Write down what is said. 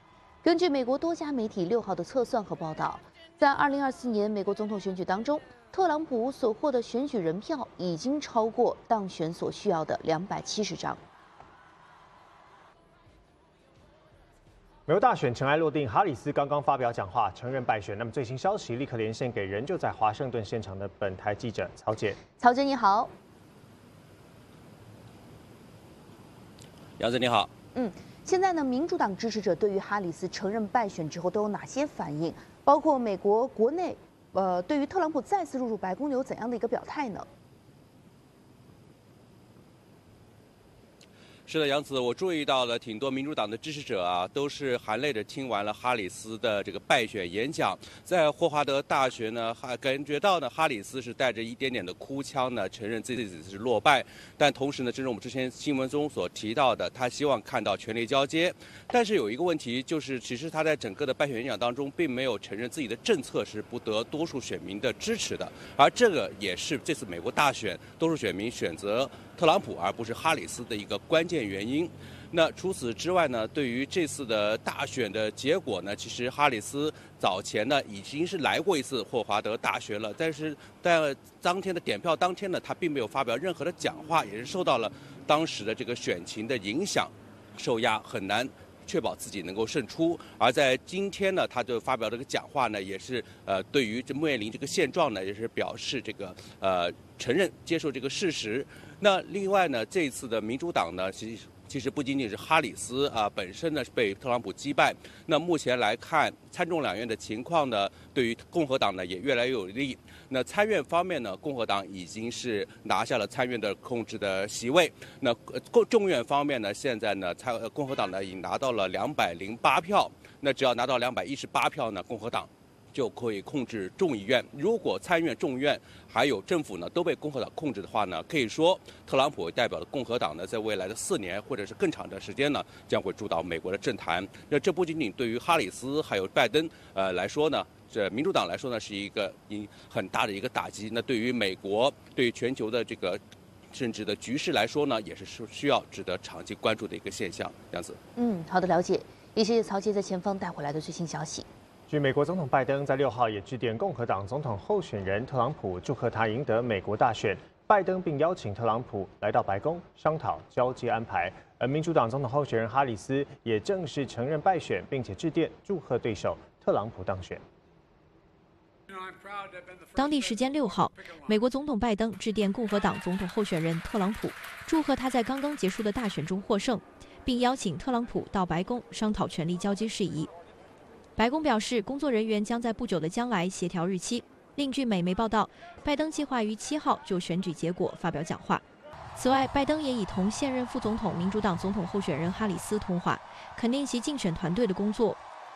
根据美国多家媒体六号的测算和报道，在二零二四年美国总统选举当中，特朗普所获的选举人票已经超过当选所需要的两百七十张。美国大选尘埃落定，哈里斯刚刚发表讲话，承认败选。那么最新消息，立刻连线给人就在华盛顿现场的本台记者曹杰。曹杰你好，姚子你好。嗯，现在呢，民主党支持者对于哈里斯承认败选之后都有哪些反应？包括美国国内，呃，对于特朗普再次入驻白宫有怎样的一个表态呢？是的，杨子，我注意到了挺多民主党的支持者啊，都是含泪的听完了哈里斯的这个败选演讲。在霍华德大学呢，还感觉到呢，哈里斯是带着一点点的哭腔呢，承认自己是落败。但同时呢，正如我们之前新闻中所提到的，他希望看到权力交接。但是有一个问题，就是其实他在整个的败选演讲当中，并没有承认自己的政策是不得多数选民的支持的。而这个也是这次美国大选多数选民选择。特朗普而不是哈里斯的一个关键原因。那除此之外呢？对于这次的大选的结果呢？其实哈里斯早前呢已经是来过一次霍华德大学了，但是在当天的点票当天呢，他并没有发表任何的讲话，也是受到了当时的这个选情的影响，受压很难。确保自己能够胜出，而在今天呢，他就发表这个讲话呢，也是呃，对于这面临这个现状呢，也是表示这个呃承认接受这个事实。那另外呢，这次的民主党呢，其实。其实不仅仅是哈里斯啊，本身呢是被特朗普击败。那目前来看，参众两院的情况呢，对于共和党呢也越来越有利。那参院方面呢，共和党已经是拿下了参院的控制的席位。那共众院方面呢，现在呢，参共和党呢已经拿到了两百零八票。那只要拿到两百一十八票呢，共和党。就可以控制众议院。如果参院、众议院还有政府呢都被共和党控制的话呢，可以说特朗普代表的共和党呢，在未来的四年或者是更长的时间呢，将会主导美国的政坛。那这不仅仅对于哈里斯还有拜登呃来说呢，这民主党来说呢，是一个一很大的一个打击。那对于美国、对于全球的这个甚至的局势来说呢，也是需需要值得长期关注的一个现象。这样子。嗯，好的，了解。也谢谢曹杰在前方带回来的最新消息。据美国总统拜登在六号也致电共和党总统候选人特朗普，祝贺他赢得美国大选。拜登并邀请特朗普来到白宫商讨交接安排。而民主党总统候选人哈里斯也正式承认败选，并且致电祝贺对手特朗普当选。当地时间六号，美国总统拜登致电共和党总统候选人特朗普，祝贺他在刚刚结束的大选中获胜，并邀请特朗普到白宫商讨权力交接事宜。白宫表示，工作人员将在不久的将来协调日期。另据美媒报道，拜登计划于七号就选举结果发表讲话。此外，拜登也已同现任副总统、民主党总统候选人哈里斯通话，肯定其竞选团队的工作。